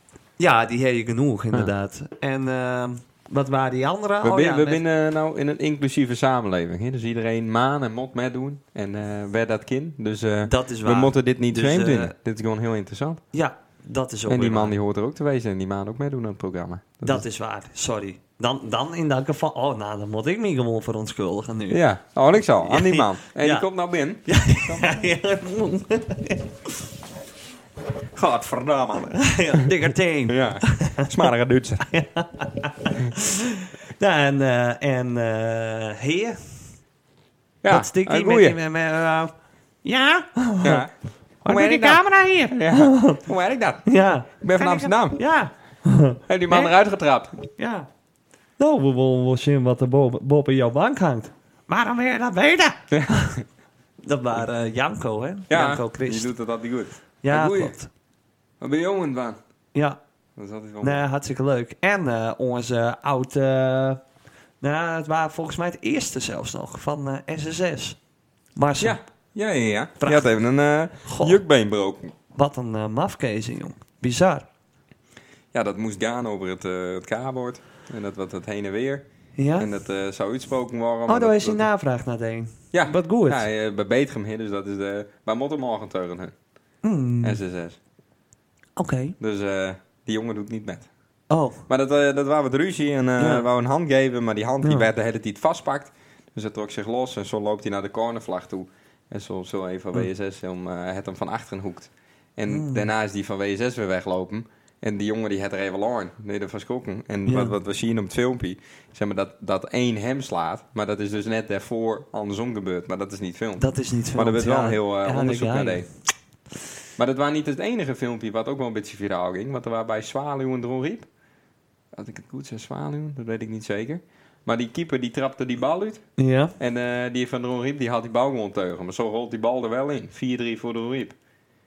Ja, die heb je genoeg, inderdaad. En ehm, wat waren die anderen? we Oh bin- ja, we met- binnen nou in een inclusieve samenleving. Hè? Dus iedereen maan en mot met doen. En eh wij dat kind. Dus eh, Dat is we waar. moeten dit niet Dus, vreemd eh, vinden. Dit is gewoon heel interessant. Ja, dat is ook En die weer man waar. die hoort er ook te wezen. En die maan ook meedoen aan het programma. Dat is waar, sorry. Dan, dan in dat geval... Oh, nou, dan moet ik me gewoon verontschuldigen nu. Ja, oh, niks al. Aan die man. En Ja. die komt nou binnen. Godverdamme. Ja, Dikker teen. Ja, smarige Duitser. Ja, en... eh en eh heer, Ja, wat stikt een die met goeie. die... Met, met- eh, ja? Ja. Waar Hoe doet Oh, die werkt dat? camera hier? Ja. Hoe werkt dat? Ja, Ik ben van Amsterdam. ja, Heb die man Nee. eruit getrapt? ja. Nou, we willen wel zien wat er boven, boven jouw bank hangt. Maar dan wil je dat weten. Dat waren eh, Janko, hè? Janko die Christ. doet het altijd goed. ja, een goeie. klopt. Wat ben je jongen van? Ja, Dat is altijd wel... nee, hartstikke leuk. En eh, onze oud... eh, nou, het waren volgens mij het eerste zelfs nog van eh, SSS. Marcel, Ja, ja, ja. ja. Je Prachtig. had even een Goh. eh jukbeen broken. wat een eh, mafkezen, jong. Bizar. Ja, dat moest gaan over het, eh het K-woord. En dat wat het heen en weer. Ja? En dat eh, zou uitspoken worden. maar oh, daar dat- is een dat- navraag naar Deen. Ja. Wat goed. Ja, eh, bij Beetgem hier, dus dat is de... Bij Mottermorgen teuren, Hmm, SSS. Oké. Dus eh, die jongen doet niet met. Oh, Maar dat, eh dat was wat ruzie en eh Ja. wou een hand geven, maar die hand die Ja. werd de hele tijd vastpakt. Dus hij trok zich los en zo loopt hij naar de cornervlag toe. En zo, zo een van Hmm. WSS hem, eh, het hem van achteren hoekt. En Hmm. daarna is die van WSS weer weglopen. En die jongen die had er even lang, nee, dat was koken. En Ja. wat, wat we zien op het filmpje, zeg maar dat, dat één hem slaat. Maar dat is dus net daarvoor andersom gebeurd, maar dat is niet film. dat is niet veel. Maar er werd wel een heel eh, ja, onderzoek dat- naar ja. deed. Maar dat was niet het enige filmpje wat ook wel een beetje viraal ging. Want er waren bij Zwaluwen erom riep. Had ik het goed zijn, Zwaluwen? Dat weet ik niet zeker. Maar die keeper die trapte die bal uit. Ja. En eh, die van Dron Riep die had die bal gewoon teugen. Maar zo rolt die bal er wel in. 4-3 voor Dron Riep.